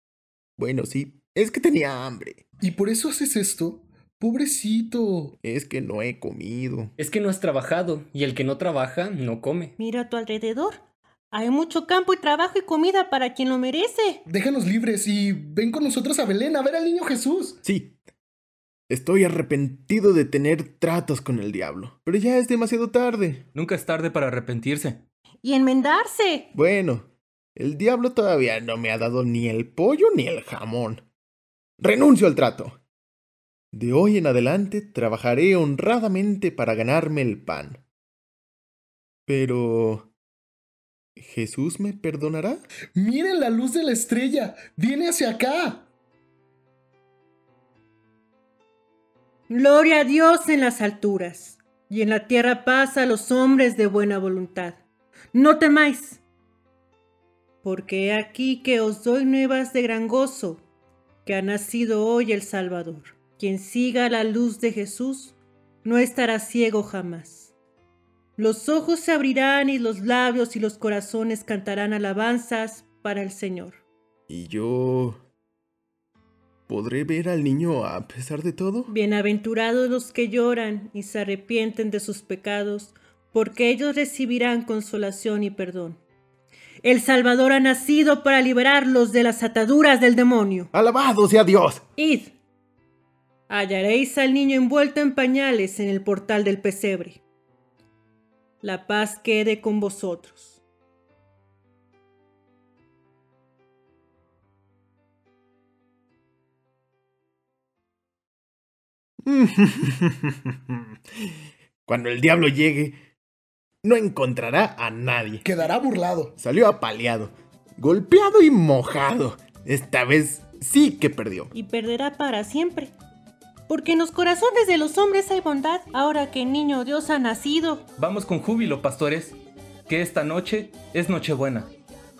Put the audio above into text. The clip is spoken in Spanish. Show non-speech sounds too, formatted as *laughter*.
Bueno, sí. Es que tenía hambre. ¿Y por eso haces esto? Pobrecito. Es que no he comido. Es que no has trabajado, y el que no trabaja no come. Mira a tu alrededor. Hay mucho campo y trabajo y comida para quien lo merece. Déjanos libres y ven con nosotros a Belén a ver al niño Jesús. Sí. Estoy arrepentido de tener tratos con el diablo, pero ya es demasiado tarde. Nunca es tarde para arrepentirse. Y enmendarse. Bueno, el diablo todavía no me ha dado ni el pollo ni el jamón. Renuncio al trato. De hoy en adelante trabajaré honradamente para ganarme el pan. Pero... ¿Jesús me perdonará? Miren la luz de la estrella. Viene hacia acá. Gloria a Dios en las alturas, y en la tierra paz a los hombres de buena voluntad. No temáis, porque he aquí que os doy nuevas de gran gozo, que ha nacido hoy el Salvador. Quien siga la luz de Jesús no estará ciego jamás. Los ojos se abrirán y los labios y los corazones cantarán alabanzas para el Señor. ¿Y yo podré ver al niño a pesar de todo? Bienaventurados los que lloran y se arrepienten de sus pecados, porque ellos recibirán consolación y perdón. El Salvador ha nacido para liberarlos de las ataduras del demonio. ¡Alabado sea Dios! Id. Hallaréis al niño envuelto en pañales en el portal del pesebre. La paz quede con vosotros. *laughs* Cuando el diablo llegue, no encontrará a nadie. Quedará burlado. Salió apaleado, golpeado y mojado. Esta vez sí que perdió. Y perderá para siempre. Porque en los corazones de los hombres hay bondad, ahora que el niño Dios ha nacido. Vamos con júbilo, pastores, que esta noche es Nochebuena.